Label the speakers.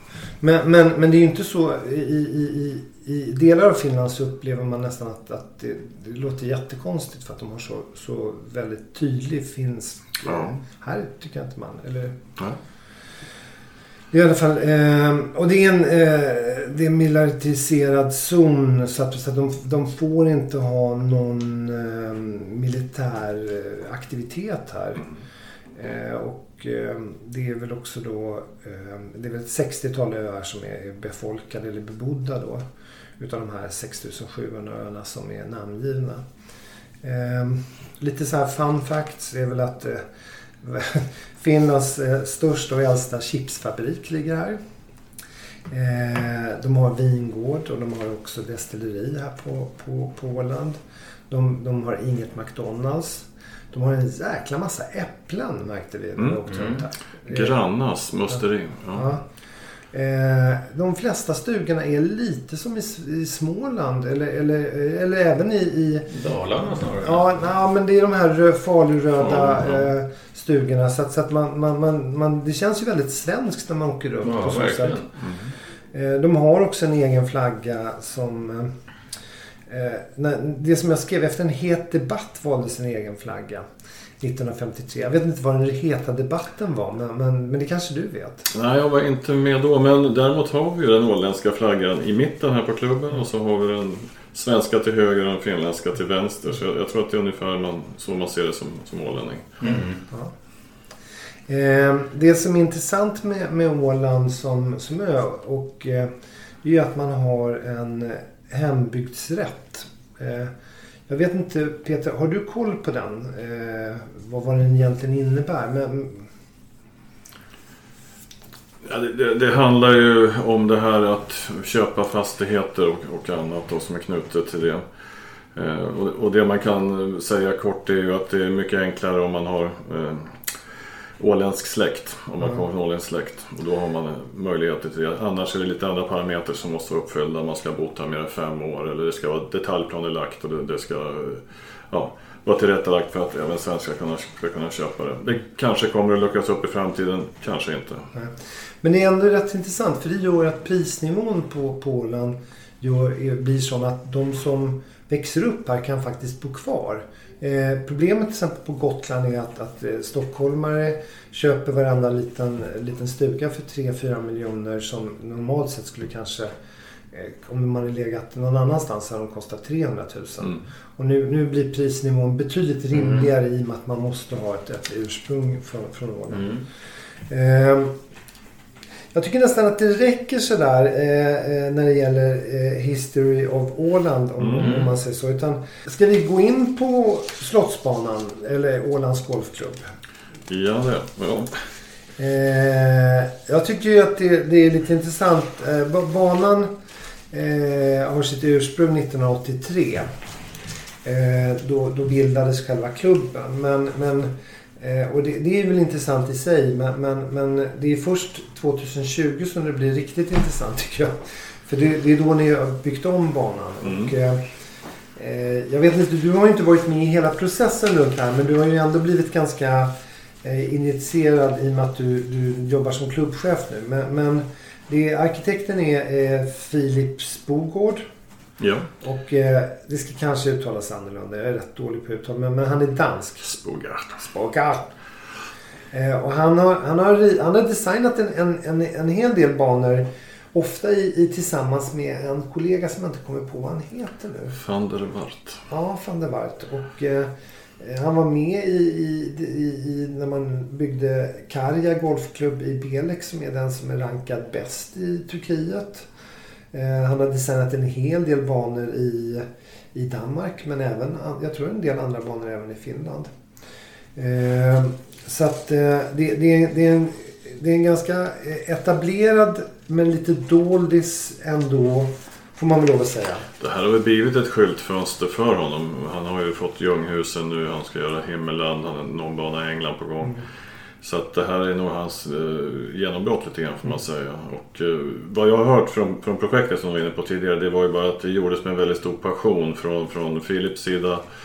Speaker 1: Men, men, men det är ju inte så i, i, i delar av Finland så upplever man nästan att, att det, det, låter jättekonstigt för att de har så, så väldigt tydlig finsk... Ja. Här tycker jag inte man. Eller, ja. I alla fall, eh, och det är en, eh, det är en militariserad zon så att, så att de, de får inte ha någon eh, militär aktivitet här. Mm. Eh, och Eh, det är väl också då eh, det är väl ett 60-tal öar som är befolkade eller bebodda då. Utav de här 6700 öarna som är namngivna. Eh, lite så här fun facts är väl att Finlands största och äldsta chipsfabrik ligger här. De har vingård och de har också destilleri här på, på, på Åland. De, de har inget McDonalds. De har en jäkla massa äpplen märkte vi när vi mm, åkte runt här.
Speaker 2: Mm. Grannas musteri. Ja. ja.
Speaker 1: Eh, de flesta stugorna är lite som i, i Småland eller, eller, eller även i... i
Speaker 3: Dalarna snarare?
Speaker 1: Ja, na, men det är de här faluröda ja, eh, stugorna. Så, att, så att man, man, man, man, det känns ju väldigt svenskt när man åker runt. Ja, på så sätt. Mm. Eh, de har också en egen flagga som det som jag skrev efter en het debatt valde sin egen flagga. 1953. Jag vet inte vad den heta debatten var men, men, men det kanske du vet?
Speaker 2: Nej, jag var inte med då. Men däremot har vi ju den åländska flaggan i mitten här på klubben och så har vi den svenska till höger och den finländska till vänster. Så jag, jag tror att det är ungefär man, så man ser det som, som ålänning. Mm. Ja.
Speaker 1: Eh, det som är intressant med, med Åland som, som ö och eh, är att man har en hembygdsrätt. Eh, jag vet inte Peter, har du koll på den? Eh, vad, vad den egentligen innebär? Men...
Speaker 2: Ja, det, det, handlar ju om det här att köpa fastigheter och, och annat då, som är knutet till det. Eh, och, och, det man kan säga kort är ju att det är mycket enklare om man har eh, åländsk släkt. Om man
Speaker 1: Mm.
Speaker 2: kommer från åländsk släkt. Och då har man möjligheter till det. Annars är det lite andra parametrar som måste vara uppfyllda. Man ska ha bott här mer än fem år eller det ska vara detaljplanelagt och det, det ska ja, vara tillrättalagt för att även svenskar ska kunna, ska kunna köpa det. Det kanske kommer att luckras upp i framtiden, kanske inte.
Speaker 1: Men det är ändå rätt intressant för det gör att prisnivån på, gör, är- blir sån att de som växer upp här kan faktiskt bo kvar. Eh, problemet till exempel på Gotland är att, att eh, stockholmare köper varenda liten, liten stuga för 3-4 miljoner som normalt sett skulle kanske eh, om man hade legat någon annanstans hade de kostat 300 000.
Speaker 2: Mm.
Speaker 1: Och nu, nu blir prisnivån betydligt rimligare i och med att man måste ha ett, ett ursprung från, från Åland.
Speaker 2: Mm.
Speaker 1: Jag tycker nästan att det räcker sådär eh, eh, när det gäller eh, History of Åland om,
Speaker 2: Mm.
Speaker 1: om man säger så. Utan, ska vi gå in på Slottsbanan eller Ålands Golfklubb?
Speaker 2: Ja, det. Ja.
Speaker 1: Eh, jag tycker ju att det, det är lite intressant. Eh, ba- banan eh, har sitt ursprung 1983. Eh, då, då bildades själva klubben. Men, men, och det, det är väl intressant i sig. Men, men, men det är först 2020 som det blir riktigt intressant tycker jag. För det, det är då ni har byggt om banan.
Speaker 2: Mm.
Speaker 1: Och, eh, eh, jag vet inte, du har ju inte varit med i hela processen runt det här. Men du har ju ändå blivit ganska eh, initierad i och med att du, du jobbar som klubbchef nu. Men, men det, arkitekten är eh, Filip Spogård.
Speaker 2: Ja.
Speaker 1: Och eh, det ska kanske uttalas annorlunda. Jag är rätt dålig på uttal. Men, men han är dansk.
Speaker 2: Spogart.
Speaker 1: Spogård. Eh, och han har, han, har, han har designat en, en, en, en hel del banor. Ofta i, i, tillsammans med en kollega som jag inte kommer på vad han heter nu.
Speaker 2: Van der Wart.
Speaker 1: Ja, van der Wart. Och eh, han var med i, i när man byggde Karja Golfklubb i Belek som är den som är rankad bäst i Turkiet. Eh, han har designat en hel del banor i, i Danmark men även, jag tror en del andra banor även i Finland. Eh, så att eh, det, det, det, är en, det är en ganska etablerad men lite doldis ändå får man väl lov att säga.
Speaker 2: Det här har väl blivit ett skyltfönster för honom. Han har ju fått Ljunghusen nu. Han ska göra Himmelland. Han har någon bana i England på gång. Så att det här är nog hans eh, genombrott lite grann får man säga. Och eh, vad jag har hört från, från projektet som vi var inne på tidigare. Det var ju bara att det gjordes med en väldigt stor passion från, från Philips sida.